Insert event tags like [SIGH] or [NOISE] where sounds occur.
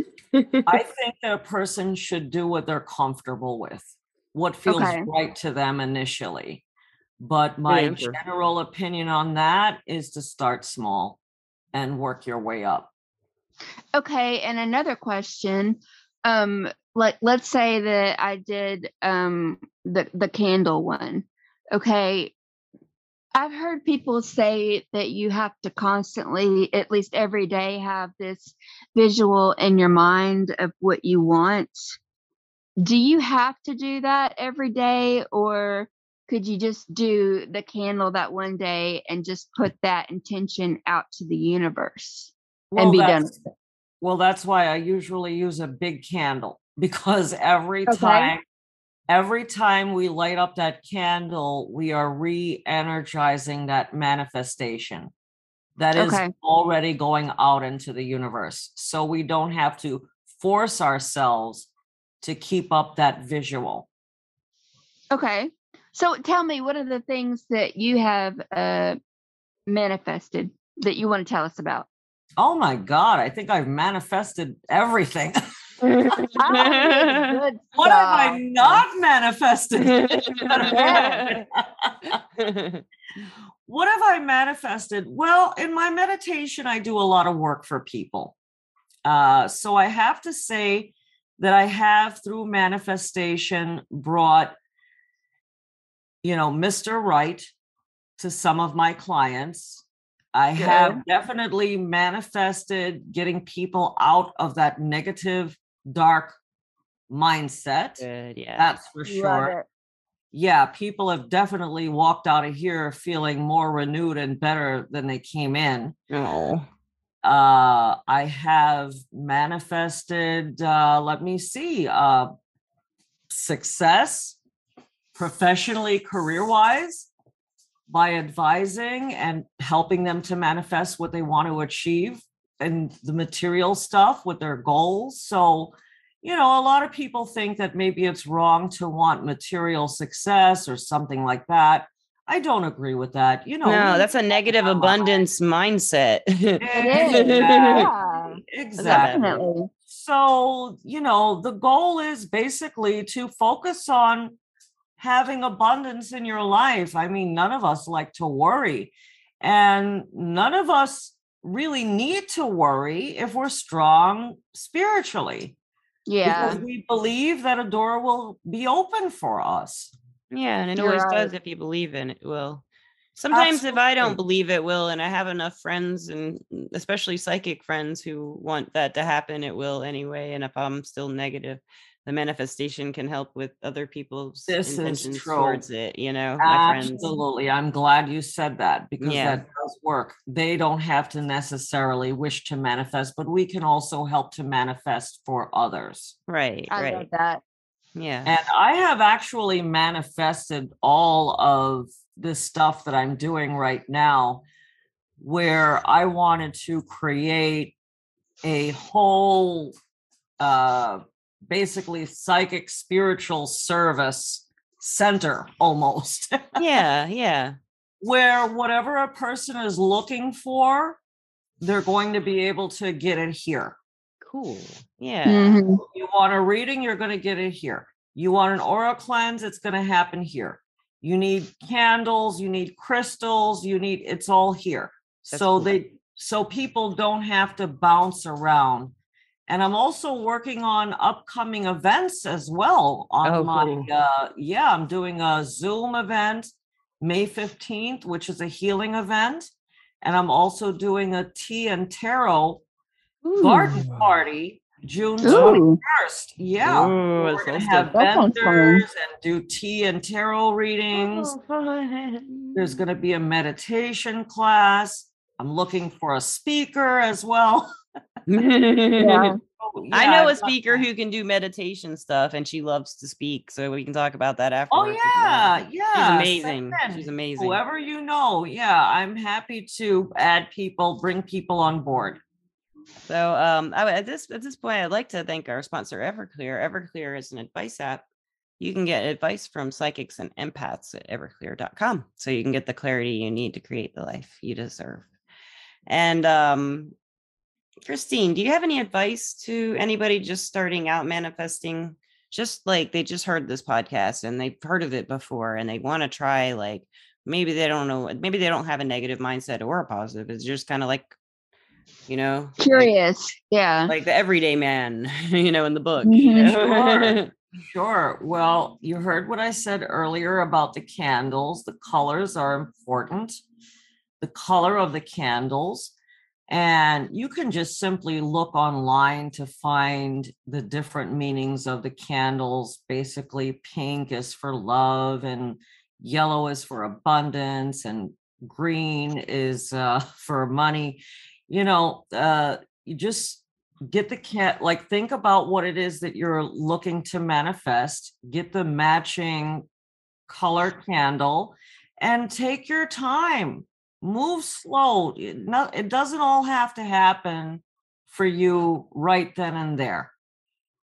think that a person should do what they're comfortable with, what feels Okay. right to them initially. But my general opinion on that is to start small and work your way up. Okay, and another question. Um, like let's say that I did um the the candle one. Okay. I've heard people say that you have to constantly, at least every day, have this visual in your mind of what you want. Do you have to do that every day, or could you just do the candle that one day and just put that intention out to the universe? And be done Well, that's why I usually use a big candle [LAUGHS] because every Okay. time every time we light up that candle, we are re-energizing that manifestation that is Okay. already going out into the universe. So we don't have to force ourselves to keep up that visual. Okay. So tell me, what are the things that you have uh, manifested that you want to tell us about? Oh my God, I think I've manifested everything. [LAUGHS] [LAUGHS] What have I not manifested? [LAUGHS] what have I manifested? Well, in my meditation, I do a lot of work for people. Uh, so I have to say that I have, through manifestation, brought, you know, Mr. Right to some of my clients. I have definitely manifested getting people out of that negative, dark mindset. Good, yeah. That's for sure yeah, people have definitely walked out of here feeling more renewed and better than they came in. oh, Uh, I have manifested, uh, let me see, uh, success professionally, career wise, by advising and helping them to manifest what they want to achieve and the material stuff with their goals. So, you know, a lot of people think that maybe it's wrong to want material success or something like that. I don't agree with that. You know, no, that's a negative abundance mindset. Exactly. [LAUGHS] Yeah, Exactly. definitely. So, you know, the goal is basically to focus on having abundance in your life. I mean, none of us like to worry, and none of us really need to worry if we're strong spiritually. Yeah. Because we believe that a door will be open for us. yeah, and it You're always does if you believe in it. it Will. Sometimes if I don't believe it will, and I have enough friends and especially psychic friends who want that to happen, it will anyway. And if I'm still negative, the manifestation can help with other people's This is intentions true. towards it. You know, my. Absolutely. I'm glad you said that because Yeah. that does work. They don't have to necessarily wish to manifest, but we can also help to manifest for others. Right, I right. love that. Yeah. And I have actually manifested all of this stuff that I'm doing right now, where I wanted to create a whole, uh, basically psychic spiritual service center almost, [LAUGHS] yeah, yeah. where whatever a person is looking for, they're going to be able to get it here. Cool. Yeah. Mhm. You want a reading, you're going to get it here. You want an aura cleanse, it's going to happen here. You need candles, you need crystals, you need it's all here. That's so cool. they so people don't have to bounce around. And I'm also working on upcoming events as well on Oh, my cool. uh yeah, I'm doing a Zoom event May 15th, which is a healing event. And I'm also doing a tea and tarot garden party June Ooh, 21st. Yeah. Ooh, We're going to have vendors and do tea and tarot readings. Oh. There's going to be a meditation class. I'm looking for a speaker as well. [LAUGHS] yeah. [LAUGHS] Oh, I know a speaker who can do meditation stuff and she loves to speak. So we can talk about that after. Oh afterwards. if you want. yeah, yeah. She's amazing. She's amazing. Whoever you know, yeah, I'm happy to add people, bring people on board. So um I, at this at this point, I'd like to thank our sponsor, Everclear. Everclear is an advice app. You can get advice from psychics and empaths at everclear.com. So you can get the clarity you need to create the life you deserve. And um Christine, do you have any advice to anybody just starting out manifesting? Just like they just heard this podcast and they've heard of it before and they want to try, like maybe they don't know, maybe they don't have a negative mindset or a positive. It's just kind of like, you know, like- Curious. Yeah. like the everyday man, [LAUGHS] you know, in the book. you Mhm. know? [LAUGHS] Sure. Well, you heard what I said earlier about the candles. The colors are important. The color of the candles. And you can just simply look online to find the different meanings of the candles. Basically, pink is for love, and yellow is for abundance, and green is uh, [LAUGHS] for money. You know, uh, you just get the cat like think about what it is that you're looking to manifest get the matching color candle and take your time move slow it, not, it doesn't all have to happen for you right then and there